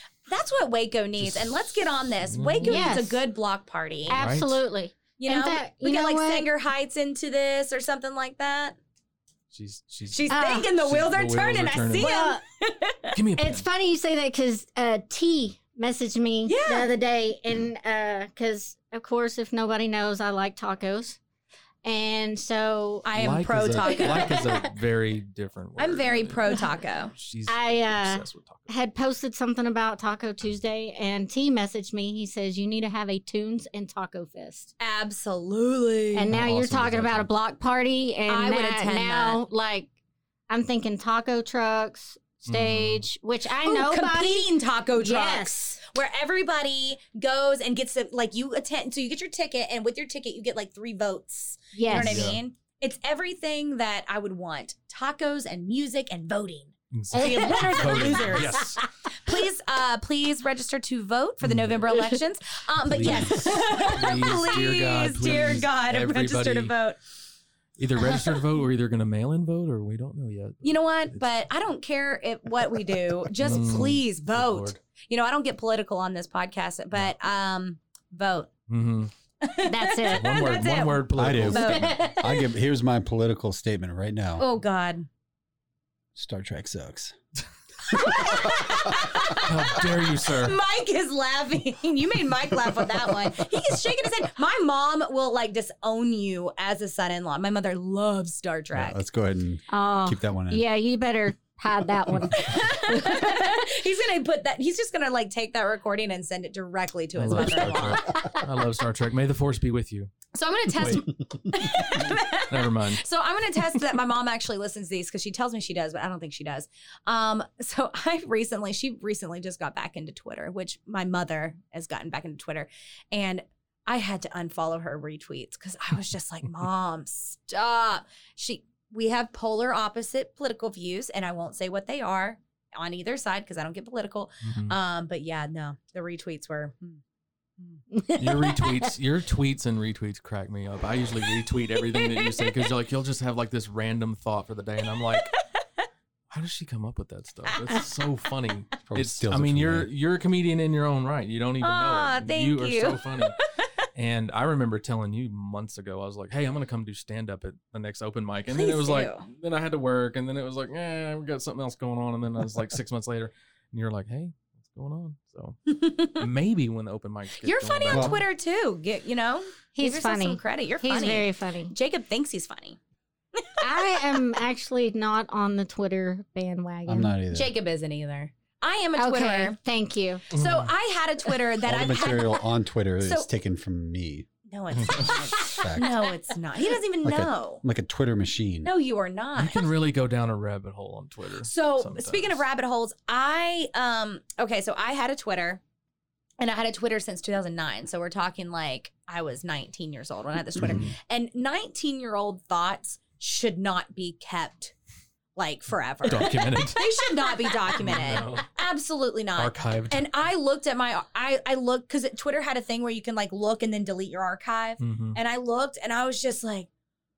That's what Waco needs. And let's get on this. Mm-hmm. Waco Yes. needs a good block party. Ab- absolutely. You in know, fact, we you can know like what? Sanger Heights into this or something like that. She's, she's, She's Ah. thinking the She's- wheels the are wheels are turning. I turning. see Well, them. give me a It's pen. funny you say that because uh, T messaged me the Yeah. other day, and because of course, if nobody knows, I like tacos, and so I am Like pro is a- taco. Like is a very different word. I'm very really. pro taco. She's I, uh, obsessed with tacos. had posted something about Taco Tuesday, and T messaged me. He says you need to have a tunes and taco fest. Absolutely. And now How you're awesome talking does that about a sound? block party, and I would now, attend now, like I'm thinking taco trucks, Mm. stage, which I Ooh, know nobody. competing taco trucks. Yes. where everybody goes and gets a, like you attend so you get your ticket and with your ticket you get like three votes you know Yes. what i Yeah. mean it's everything that i would want tacos and music and voting Exactly. Be winners and Voting. losers. Yes. please uh please register to vote for the Mm. november elections um but yes Please. Please, dear God, Please, dear please, God, register to everybody. vote Either register to vote or either going to mail in vote or we don't know yet. you know what It's- but i don't care if what we do just Mm. please Good vote Lord. you know i don't get political on this podcast but um vote Mhm. That's it. One word, That's one it. word political. Vote. I give here's my political statement right now. Oh God. Star Trek sucks. How dare you, sir? Mike is laughing. You made Mike laugh with that one. He is shaking his head. My mom will like disown you as a son-in-law. My mother loves Star Yeah, Trek. let's go ahead and Oh, keep that one in. yeah, you better hide that one. he's gonna put that. He's just gonna like take that recording and send it directly to I his love Star mother-in-law. Trek. I love Star Trek. May the force be with you. So I'm gonna test. Never mind. So I'm going to test that my mom actually listens to these because she tells me she does, but I don't think she does. Um, so I recently, she recently just got back into Twitter, which my mother has gotten back into Twitter, and I had to unfollow her retweets because I was just like, "Mom, stop!" She, we have polar opposite political views, and I won't say what they are on either side because I don't get political. Mhm. Um, but yeah, no, the retweets were. hmm, hmm. Your retweets, your tweets and retweets crack me up. I usually retweet everything that you say because you're like you'll just have like this random thought for the day, and I'm like, how does she come up with that stuff? That's so funny. Probably It's, steals I it mean, from you're me. you're a comedian in your own right. You don't even Aw, know. It. Ah, thank are you. so funny. and I remember telling you months ago, I was like, "Hey, I'm gonna come do stand up at the next open mic," and then it Please was like, do. then I had to work, and then it was like, "Yeah, we got something else going on," and then I was like, six months later, and you're like, "Hey, what's going on?" So maybe when the open mics, get You're going funny back on up. Twitter too. Get you know. Give He's yourself funny. Some credit. You're He's funny. very funny. Jacob thinks he's funny. I am actually not on the Twitter bandwagon. I'm not either. Jacob isn't either. I am a okay, Twitter. thank you. So I had a Twitter that Mm. All I the had. material on Twitter is So- taken from me. No, it's not. Fact. no, it's not. He doesn't even Like a- know. I'm like a Twitter machine. no, you are not. You can really go down a rabbit hole on Twitter. So sometimes. speaking of rabbit holes, I um okay, so I had a Twitter, and I had a Twitter since 2009. So we're talking like I was 19 years old when I had this Mm-hmm. Twitter, Mm-hmm. and 19 year old thoughts should not be kept like forever. documented, they should not be documented. No. Absolutely not. archived, And I looked at my I I looked because Twitter had a thing where you can like look and then delete your archive, Mhm. and I looked and I was just like,